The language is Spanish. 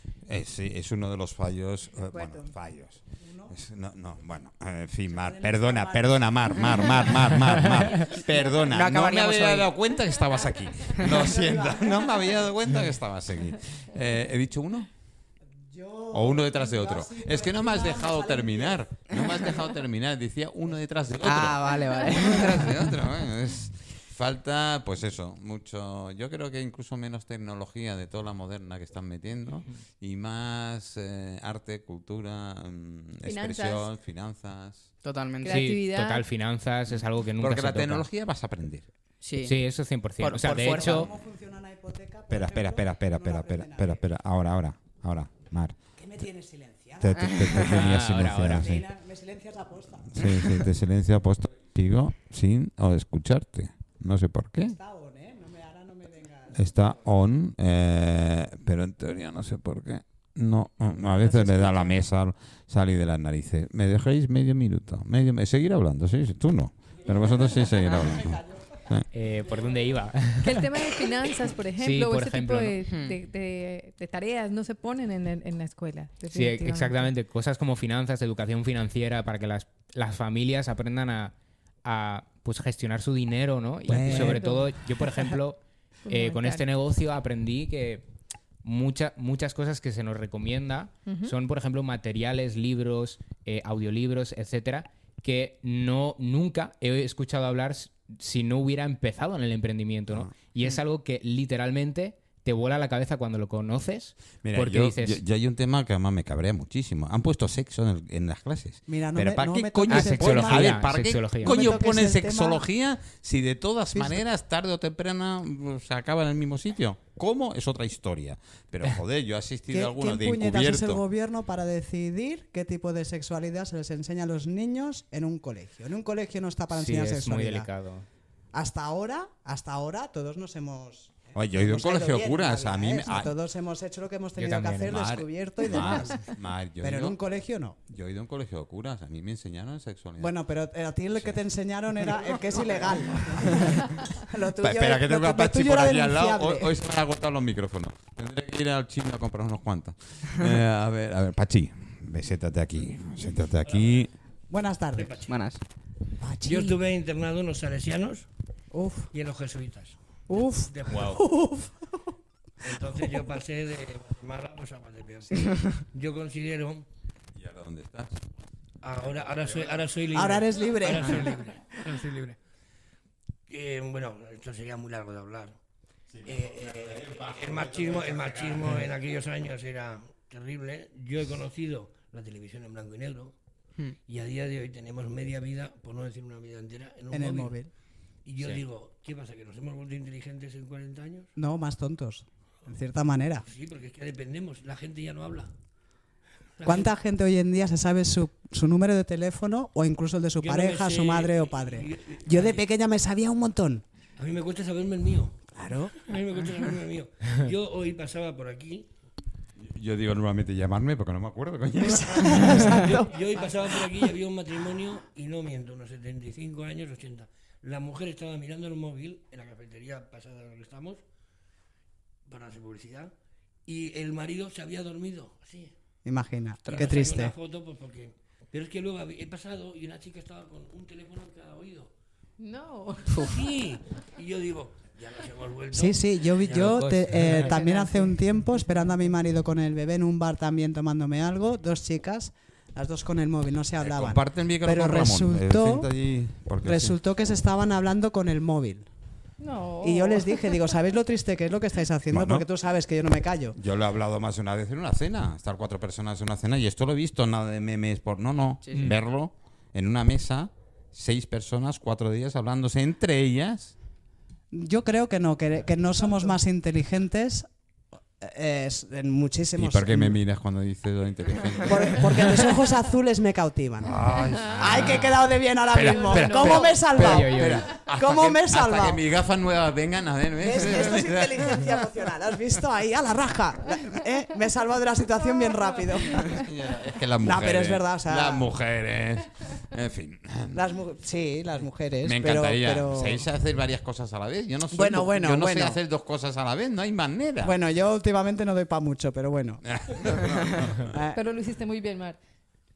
Eh, sí, es uno de los fallos. eh, bueno, acuerdo. fallos. Es- no, no, bueno, eh, en fin, Mar, perdona, perdona, Mar, Mar, Mar, Mar, Mar, Mar. Perdona, No no, me acabaríamos había hoy. dado cuenta que estabas aquí. Lo siento, no me había dado cuenta que estabas aquí. Eh, ¿He dicho uno? O uno detrás de otro. Es que no me has dejado terminar. No me has dejado terminar. Decía uno detrás de otro. Ah, vale, vale. Uno detrás de otro. bueno, es- falta, pues eso, mucho. Yo creo que incluso menos tecnología de toda la moderna que están metiendo y más eh, arte, cultura, mm, Finanzas. expresión, finanzas. Totalmente. Creatividad. Sí, total, finanzas es algo que nunca Porque se la toca. tecnología vas a aprender. Sí. Sí, eso 100%. Por- o sea, por de fuerza. hecho, ¿Cómo funciona una hipoteca? por Espera, espera, espera, ejemplo, espera, no la espera, espera, aprende espera, nadie. espera. Ahora, ahora, ahora, Mar. ¿Qué me tienes silenciada? Te, te- te- te tenía ahora, silenciado, ahora. sí. Reina, Me silencias la posta. Sí, sí, te silencio puesto contigo sin o escucharte. No sé por qué. Está on, ¿eh? No me, ahora no me vengas. Está on, eh, pero en teoría no sé por qué. No, a veces le da la mesa salir de las narices. ¿Me dejáis medio minuto? Medio, mi- seguir hablando, sí, sí, tú no. Pero vosotros sí seguir hablando. eh, ¿por dónde iba? Que el tema de finanzas, por ejemplo, o por ese ejemplo, tipo de, de- de- de tareas no se ponen en, el- en la escuela. Sí, definitivamente. exactamente. Cosas como finanzas, educación financiera, para que las, las familias aprendan a, a, pues, gestionar su dinero, ¿no? Y Bueno. sobre todo, yo, por ejemplo, eh, con Fundamental. este negocio aprendí que mucha- muchas cosas que se nos recomienda Ujú. son, por ejemplo, materiales, libros, eh, audiolibros, etcétera, que no nunca he escuchado hablar s- si no hubiera empezado en el emprendimiento, ¿no? Ah. Y Mm. es algo que literalmente te vuela la cabeza cuando lo conoces, Mira, porque yo, dices, yo- yo hay un tema que además me cabrea muchísimo. Han puesto sexo en, el- en las clases. Mira, no Pero me- ¿para no qué me coño toques se el pone? tema. A ver, ¿para qué Sexología. No me coño toques ponen el tema. sexología si de todas Sí, sí. maneras, tarde o temprano, mm, se acaba en el mismo sitio? ¿Cómo? Es otra historia. Pero joder, yo he asistido a ¿Qué- alguno de ¿Quién puñetas es el encubierto. gobierno para decidir qué tipo de sexualidad se les enseña a los niños en un colegio? En un colegio no está para sí, enseñar es muy sexualidad. delicado. Hasta ahora, hasta ahora, todos nos hemos. Oye, yo he ido a un hemos colegio bien, curas, la a mí verdad, me- ¿eh? O sea, a- todos hemos hecho lo que hemos tenido también, que hacer, Mar, descubierto y Mar, demás. Mar, yo, he pero en ido- un colegio no. yo he ido a un colegio de curas, a mí me enseñaron sexualidad. Bueno, pero eh, a ti el que te enseñaron era el que es ilegal. lo tuyo, Pa- Espera, que lo tengo tu- a lo Pachi tuyo por era aquí al lado. Hoy, denunciable. hoy se van a agotar los micrófonos. Tendré que ir al chino a comprar unos cuantos. Eh, a ver, a ver, Pachi, ve, siéntate aquí. Siéntate aquí. Buenas tardes. Buenas. Pachi. Yo estuve internado en los salesianos Uf, y en los jesuitas. uf, De- uf. Entonces yo pasé de Guatemala pues, a Guatepeor. Yo considero, ¿Y ahora dónde estás? ahora, ahora, soy, ahora soy libre. Ahora eres libre. Ahora soy libre. Ahora soy libre. Eh, bueno, esto sería muy largo de hablar. Eh, eh, el machismo, el machismo en aquellos años era terrible. Yo he conocido la televisión en blanco y negro Hmm. y a día de hoy tenemos media vida, por no decir una vida entera, en un En el móvil. móvil. Y yo digo, ¿qué pasa? ¿Que nos hemos vuelto inteligentes en 40 años? No, más tontos. En cierta manera. Sí, porque es que dependemos, la gente ya no habla. La ¿Cuánta gente hoy en día se sabe su, su número de teléfono o incluso el de su Yo no me pareja, su sé- madre o padre? yo- Yo de pequeña me sabía un montón. gente- A mí me cuesta saberme el mío. Claro. A mí me cuesta saberme el mío. Yo hoy pasaba por aquí. Yo digo nuevamente llamarme porque no me acuerdo, coño. Yo, yo hoy pasaba por aquí y había un matrimonio, y no miento, unos 75 años, 80. La mujer estaba mirando el móvil en la cafetería pasada donde estamos, para hacer publicidad, y el marido se había dormido, así. Imagina. Y Qué no saqué una triste. foto, pues, porque... Pero es que luego hab- he pasado y una chica estaba con un teléfono en cada oído. No. Sí. Y yo digo, ya nos hemos vuelto. Sí, sí, yo, vi- Ya yo lo te- coste. eh, también hace un tiempo, esperando a mi marido con el bebé en un bar también tomándome algo, dos chicas, las dos con el móvil, Eh, no se hablaban. Comparte el micrófono, Pero con Ramón. Eh, resultó- sienta allí, porque Resultó que se estaban hablando con el móvil. No. Y yo les dije, digo, ¿sabéis lo triste que es lo que estáis haciendo? Bueno. Porque tú sabes que yo no me callo. sí. Yo lo he hablado más de una vez en una cena, estar cuatro personas en una cena, y esto lo he visto, nada de memes por. No, no. Sí, sí. Verlo en una mesa, seis personas, cuatro días hablándose entre ellas. Yo creo que no, que, que no somos más inteligentes eh, es- en ¿Y muchísimos... por qué me miras cuando dices lo inteligente? Por- porque tus ojos azules me cautivan. Ay, Ay, que he quedado de bien ahora Ah. Espera, mismo. espera, ¿Cómo espera, me he salvado? espera, yo- yo- Hasta ¿Cómo que- me he Hasta salvado? que mis gafas nuevas vengan a ver, ¿ves? ¿Ves? Esto es inteligencia emocional. ¿Has visto? Ahí, a la raja. ¿Eh? Me he salvado de la situación bien rápido. Señora, Es que las No, mujeres. pero es verdad, o sea- Las mujeres. En fin. Las mu- sí, las mujeres. Me pero- encantaría. Pero, Sabéis hacer varias cosas a la vez. Yo no, soy Bueno, do- bueno, yo no sé bueno. hacer dos cosas a la vez, no hay manera. Bueno, yo últimamente no doy para mucho, pero bueno. Eh, Pero lo hiciste muy bien, Mar.